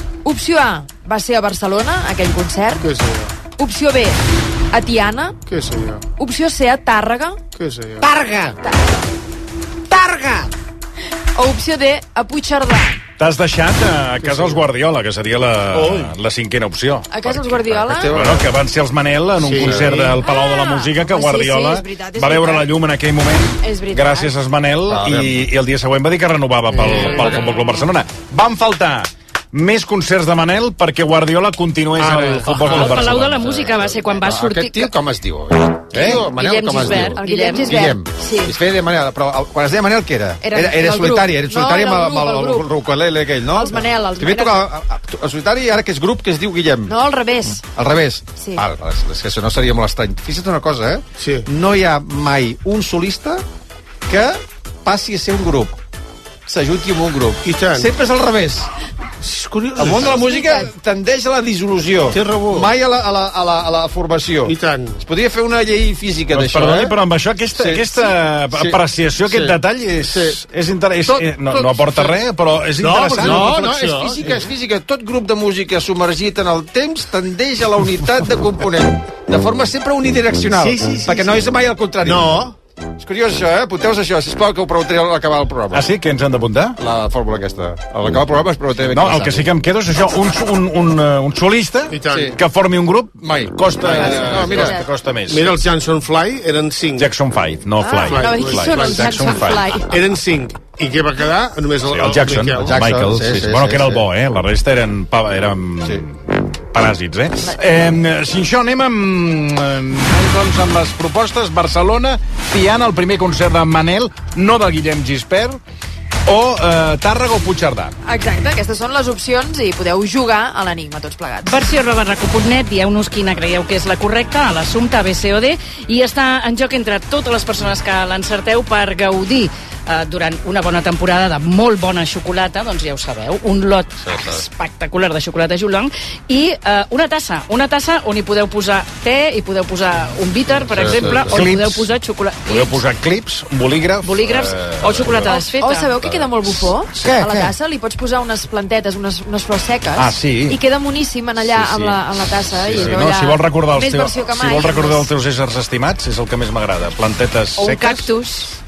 Opció A, va ser a Barcelona, aquell concert. Què sé jo? Opció B, a Tiana. Què sé jo? Opció C, a Tàrrega. Què sé jo? Targa! Targa! O opció D, a Puigcerdà. T'has deixat eh, a casa els Guardiola, que seria la, la cinquena opció. A casa els Guardiola? Bueno, que van ser els Manel en un Sí. concert del Palau de la Música que Ah, sí, Guardiola sí, és veritat, és va veure veritat. la llum en aquell moment És veritat. gràcies a Manel Clar, i, i el dia següent va dir que renovava pel, pel Futbol Club Barcelona. Van faltar més concerts de Manel perquè Guardiola continués Ara. al Futbol El Club Palau de Barcelona. la Música va ser quan va sortir... Ah, Aquest tio com es diu? Eh? Tio, Manel, Guillem com es Gisbert. diu? El Guillem Gisbert. Guillem. Sí. Es feia de Manel, però el- quan es deia Manel, què era? era, Era- era era el solitari, grup. era solitari No, era el amb, el, grup, amb el el, el ukulele aquell, no? Els Manel, els Primer Manel. tocava a- a- el solitari i ara que és grup que es diu Guillem. No, al revés. Al revés. Sí. Val, és, és que això no seria molt estrany. Fixa't una cosa, eh? Sí. No hi ha mai un solista que passi a ser un grup s'ajunti amb un grup. I tant. Sempre és al revés. És curiós. El món de la música tendeix a la dissolució. Té raó. Mai a la, a la, a la, a la formació. I tant. Es podria fer una llei física Doncs d'això, perdoni, eh? però amb això aquesta- aquesta apreciació, aquest detall és- és inter- és- eh, no- no aporta res, però és interessant. No, no, Reflexió. és física, és física. Tot grup de música submergit en el temps tendeix a la unitat de component. De forma sempre unidireccional. Sí, sí, sí, perquè no sí. és mai el contrari. No. És curiós això, eh? Apunteu-vos això, sisplau, que ho preguntaré a l'acabar el programa. Ah, sí? Què ens han d'apuntar? La fórmula aquesta. A l'acabar el programa es preguntaré... No, el que sí que em quedo és això, un, un, un, eh, un solista que formi un grup mai. costa, No, no, mira. costa, costa més. Mira, els Jackson Fly eren 5. Jackson 5, no Ah, Fly. no, ells són els Jackson Jackson 5. Fly. Eren 5. I què va quedar? Només el, Sí, el Jackson, Miquel. Michael, sí, sí, bueno, que era el bo, eh? La resta eren... Pa, eren sí. paràsits, eh? eh si això anem amb, eh, doncs amb les propostes. Barcelona, Tiana, el primer concert de Manel, no de Guillem Gispert, o eh, Tàrrega o Puigcerdà. Exacte, aquestes són les opcions i podeu jugar a l'enigma tots plegats. Versió robarraco.net, dieu-nos quina creieu que és la correcta, a l'assumpte ABCOD, i està en joc entre totes les persones que l'encerteu per gaudir eh, durant una bona temporada de molt bona xocolata, doncs ja ho sabeu, un lot espectacular de xocolata Julong, i eh, una tassa, una tassa on hi podeu posar te, hi podeu posar un bitter, per Sí, sí, sí. exemple, o Clips. podeu posar xocolata... Podeu posar clips, eh, bolígraf... Bolígrafs o xocolata desfeta. O Oh, sabeu que queda molt bufó? Què, a la què? tassa li pots posar unes plantetes, unes, unes flors seques, Ah, sí? i queda moníssim en allà, amb, la, amb la tassa. Sí, i sí, allò no, allà, si vols recordar, els més teus, versió que mai. si vols recordar els teus éssers estimats, és el que més m'agrada. Plantetes O un seques. cactus.